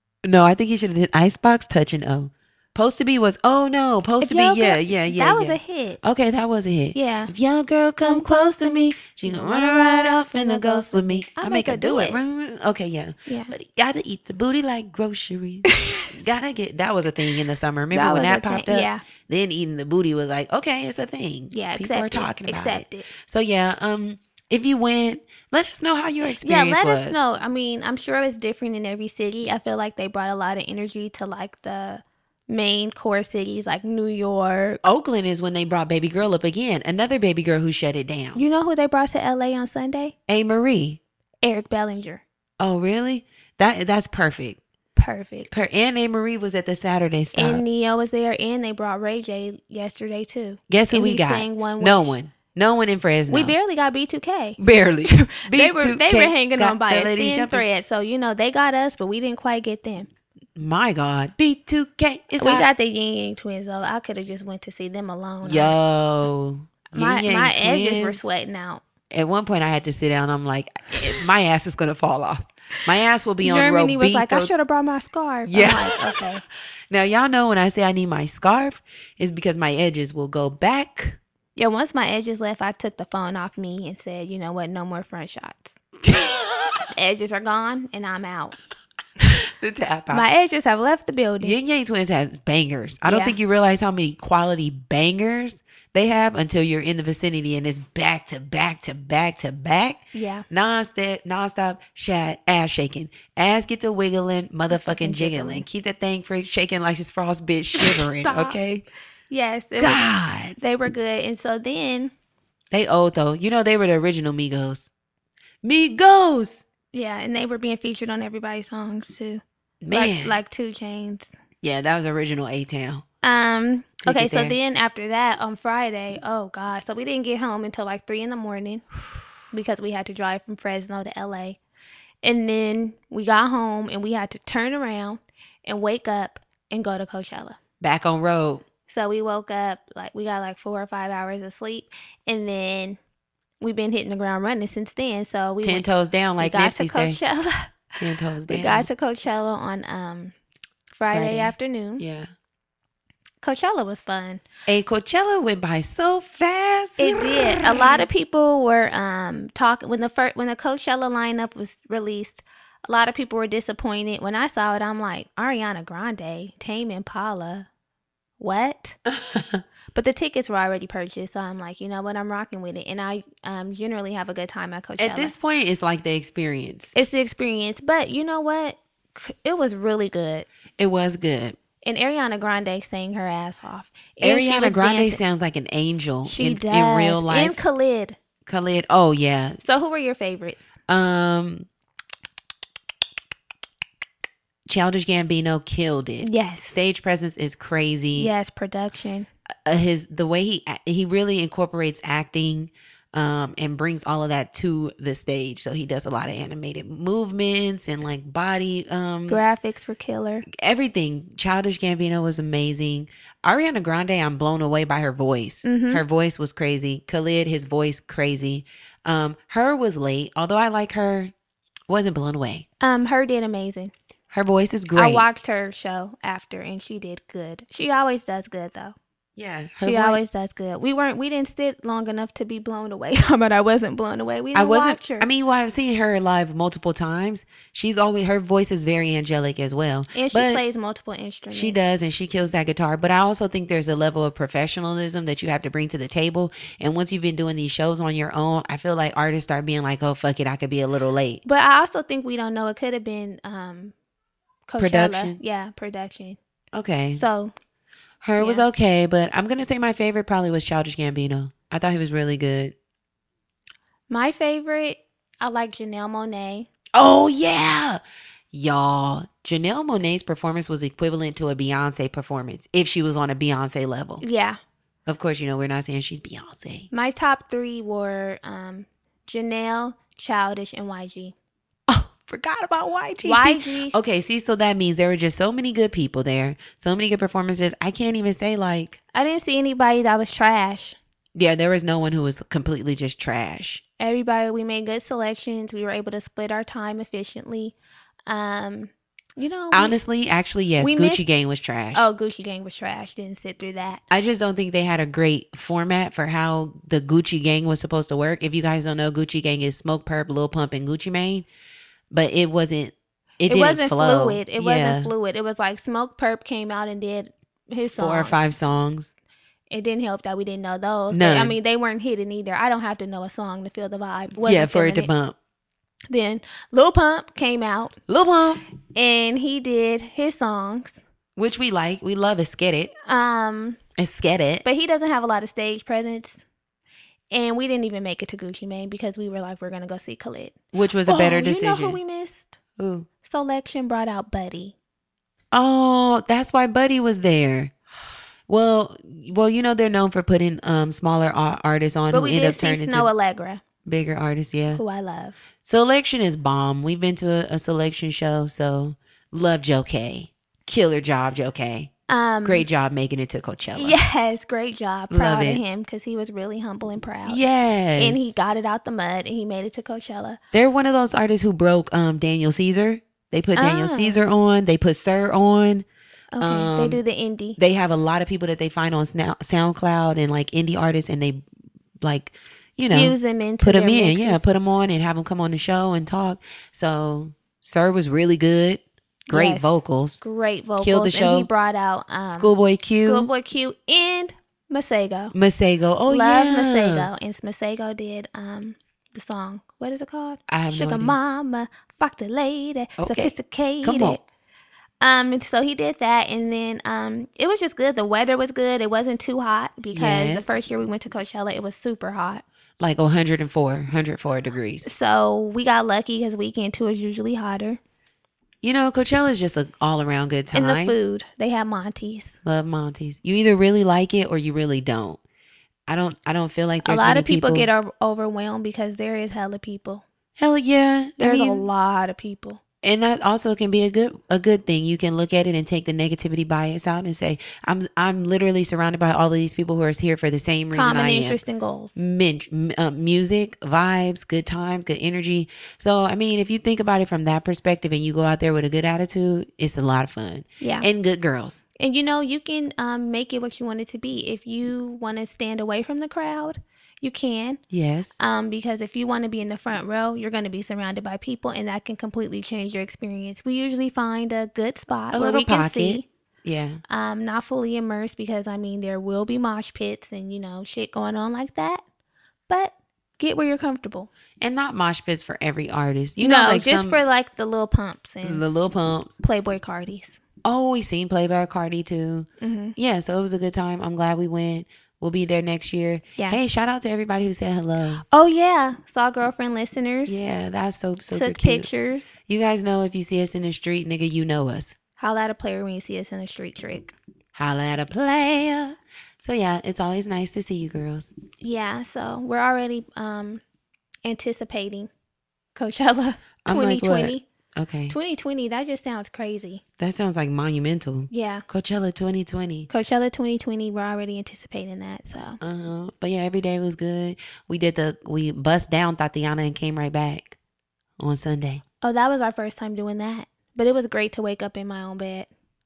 No, I think he should have did Icebox Touch and O. Post to be was oh no, post to be If yeah, your girl- yeah, yeah. That was yeah. Uh, a hit. okay. That was a hit. Yeah. If young girl come close to me, she gonna run right off in the ghost with me. I I make make her her do do it. it. Run, run. Okay, yeah. Yeah. But you gotta eat the booty like groceries. gotta get that was a thing in the summer. Remember when was that a thing. popped up? Yeah. Then eating the booty was like okay, it's a thing. Yeah. People accept are talking it. about accept it. it. So yeah, um, if you went, let us know how your Yeah, experience let was. us know. I mean, I'm sure it's different in every city. I feel like they brought a lot of energy to like the main core cities like New York. Oakland is when they brought baby girl up again. Another baby girl who shut it down. You know who they brought to LA on Sunday? A Marie. Eric Bellinger. Oh, really? That that's perfect. perfect. Her and Anne Marie was at the Saturday stop. And Neo was there, and they brought Ray J yesterday too. Guess who and we he got? sang One no Wish. one. No one in Fresno. We barely got B2K. barely. They were they were B2K hanging got on by a the ladies thin jumping. thread, so you know they got us, but we didn't quite get them. My God, B2K. It's we hot. got the Yin Yang Twins, though. I could have just went to see them alone. yo. my Yin Yang my edges were Twins. sweating out. At one point, I had to sit down. I'm like, my ass is gonna fall off. My ass will be on Germany was like, I Robito should have brought my scarf. Yeah. I'm like, okay. Now y'all know when I say I need my scarf, it's because my edges will go back. Yeah, once my edges left, I took the phone off me and said, you know what, no more front shots. Edges are gone and I'm out. the tap out. My edges have left the building. Yin Yang Twins has bangers. I don't Yeah. think you realize how many quality bangers they have until you're in the vicinity and it's back to back to back to back. Yeah. Nonstop, nonstop, shat, ass shaking. Ass get to wiggling, motherfucking jiggling. Keep that thing freak shaking like she's frost bitch shivering, Stop. okay? Yes. They were, God. they were good. And so then, They old though. You know they were the original Migos. Migos! yeah, and they were being featured on everybody's songs too. Man. Like, like Two Chains. Yeah, that was original A Town. Um. Take okay, it so there. then after that on Friday, oh god, so we didn't get home until like three in the morning because we had to drive from Fresno to L.A. And then we got home and we had to turn around and wake up and go to Coachella. Back on road. So we woke up like we got like four or five hours of sleep, and then we've been hitting the ground running since then. So we Ten went- toes down we like got to Nipsey say. Coachella. Ten toes down. we got to Coachella on um Friday, Friday. afternoon. yeah. Coachella was fun. And Coachella went by so fast. It did. A lot of people were um talking when the first when the Coachella lineup was released. A lot of people were disappointed. When I saw it, I'm like Ariana Grande, Tame Impala, what? but the tickets were already purchased, so I'm like, you know what? I'm rocking with it, and I um generally have a good time at Coachella. At this point, it's like the experience. it's the experience, but you know what? C- It was really good, It was good. and Ariana Grande sang her ass off. And she Ariana was Grande dancing. sounds like an angel she in, does in real life. and Khalid. Khalid. Oh yeah. So, who were your favorites? Um Childish Gambino killed it. Yes. Stage presence is crazy. Yes, production. uh, his the way he a- he really incorporates acting um and brings all of that to the stage so he does a lot of animated movements and like body um Graphics were killer. everything childish gambino was amazing ariana grande i'm blown away by her voice Mhm. her voice was crazy khalid his voice crazy um her was late although i like her wasn't blown away Um, her did amazing. her voice is I great watched her show after, and she did good. She always does good though. yeah her she voi- always does good. We weren't. We didn't sit long enough to be blown away. Talking about I wasn't blown away. We didn't I wasn't. watch her. I mean, well, I've seen her live multiple times. She's always her voice is very angelic as well. and she but plays multiple instruments. She does, and she kills that guitar. But I also think there's a level of professionalism that you have to bring to the table. And once you've been doing these shows on your own, I feel like artists start being like, "Oh fuck it, I could be a little late." But I also think we don't know. It could have been um, Coachella. Production. Yeah, production. Okay, So her was yeah. okay, but I'm gonna say my favorite probably was Childish Gambino. I thought he was really good. my favorite, I like Janelle Monet. Oh yeah. Y'all, Janelle Monet's performance was equivalent to a Beyonce performance if she was on a Beyonce level. Yeah, Of course, you know, we're not saying she's Beyonce. my top three were um, Janelle, Childish, and YG. Oh, forgot about YG. See- YG. okay, see, so that means there were just so many good people there, so many good performances. I can't even say, like, I didn't see anybody that was trash. yeah, there was no one who was completely just trash. Everybody, we made good selections. We were able to split our time efficiently. Um, you know, we- Honestly, actually, yes, we Gucci missed- Gang was trash. oh, Gucci Gang was trash. Didn't sit through that. I just don't think they had a great format for how the Gucci Gang was supposed to work. If you guys don't know, Gucci Gang is Smoke Perp, Lil Pump, and Gucci Mane, but it wasn't. It, It, didn't wasn't flow. fluid. It Yeah, wasn't fluid. It was like Smoke Perp came out and did his song. four or five songs. It didn't help that we didn't know those. But, I None. mean, they weren't hidden either. I don't have to know a song to feel the vibe. Wasn't Yeah, for it to feeling bump. Then Lil Pump came out Lil Pump. and he did his songs. which we like. We love Esketit. Um, Esketit. but he doesn't have a lot of stage presence. And we didn't even make it to Gucci Mane because we were like, we're gonna go see Khalid. which was a better Oh, You know who decision. we missed? Who? Selection brought out Buddy. Oh, that's why Buddy was there. Well, well, you know they're known for putting um smaller a- artists on But who we end did up see turning into Snow Allegra, bigger artists. Yeah, who I love. selection is bomb. We've been to a, a selection show, so love Joe K. Killer job, Joe K. Um, Great job making it to Coachella. Yes, great job. Love Proud it. of him because he was really humble and proud. Yes. And he got it out the mud and he made it to Coachella. They're one of those artists who broke um Daniel Caesar. They put Daniel Ah. Caesar on. They put Sir on. Okay, Um, they do the indie. They have a lot of people that they find on Snow- SoundCloud and like indie artists, and they like you know Fuse them into put them their in. mixes. Yeah, put them on and have them come on the show and talk. So Sir was really good. Great Yes. vocals. Great vocals. the And show. he brought out um, Schoolboy Q. Schoolboy Q and Masego. Masego. Oh Love yeah. Masego. And Masego did um the song. What is it called? I have no Sugar idea. Mama, fuck the lady, Okay. sophisticated. Come on. Um, and so he did that, and then um, it was just good. The weather was good. It wasn't too hot because the Yes. first year we went to Coachella, it was super hot. Like 104, 104 degrees. So we got lucky because weekend two is usually hotter. You know, Coachella is just an all around good time. And the food, they had Monty's. Love Monty's. You either really like it or you really don't. I don't. I don't feel like A there's lot many of people, get o- overwhelmed because there is hella people. Hell yeah. There's I mean, a lot of people. and that also can be a good a good thing. You can look at it and take the negativity bias out and say, I'm I'm literally surrounded by all of these people who are here for the same reason Common I am. interest and goals. Min- m- uh, music, vibes, good times, good energy. So I mean, if you think about it from that perspective and you go out there with a good attitude, it's a lot of fun Yeah. and good girls. And you know, you can um, make it what you want it to be. If you want to stand away from the crowd, you can. Yes. Um, because if you want to be in the front row, you're going to be surrounded by people, and that can completely change your experience. We usually find a good spot A where little we can pocket. see, Yeah. um, not fully immersed, because I mean, there will be mosh pits and you know, shit going on like that. But get where you're comfortable. And not mosh pits for every artist. You no, know, like just some, for like the little pumps and the Lil Pumps. Playboy Cardies. Oh, we seen Play by Cardi too. hmm Yeah, so it was a good time. I'm glad we went. We'll be there next year. Yeah. Hey, shout out to everybody who said hello. Oh yeah, saw girlfriend listeners. Yeah, that's so super took cute. pictures. You guys know if you see us in the street, nigga, you know us. Holla at a player when you see us in the street trick. Mm-hmm. Holla at a player. So yeah, it's always nice to see you girls. Yeah, so we're already um anticipating Coachella I'm like, 2020. Okay. 2020, that just sounds crazy. That sounds like monumental. Yeah. Coachella 2020. Coachella 2020, we're already anticipating that. So, Uh-huh. But yeah, every day was good. We did the we bust down Tatiana and came right back on Sunday. oh, that was our first time doing that. But it was great to wake up in my own bed.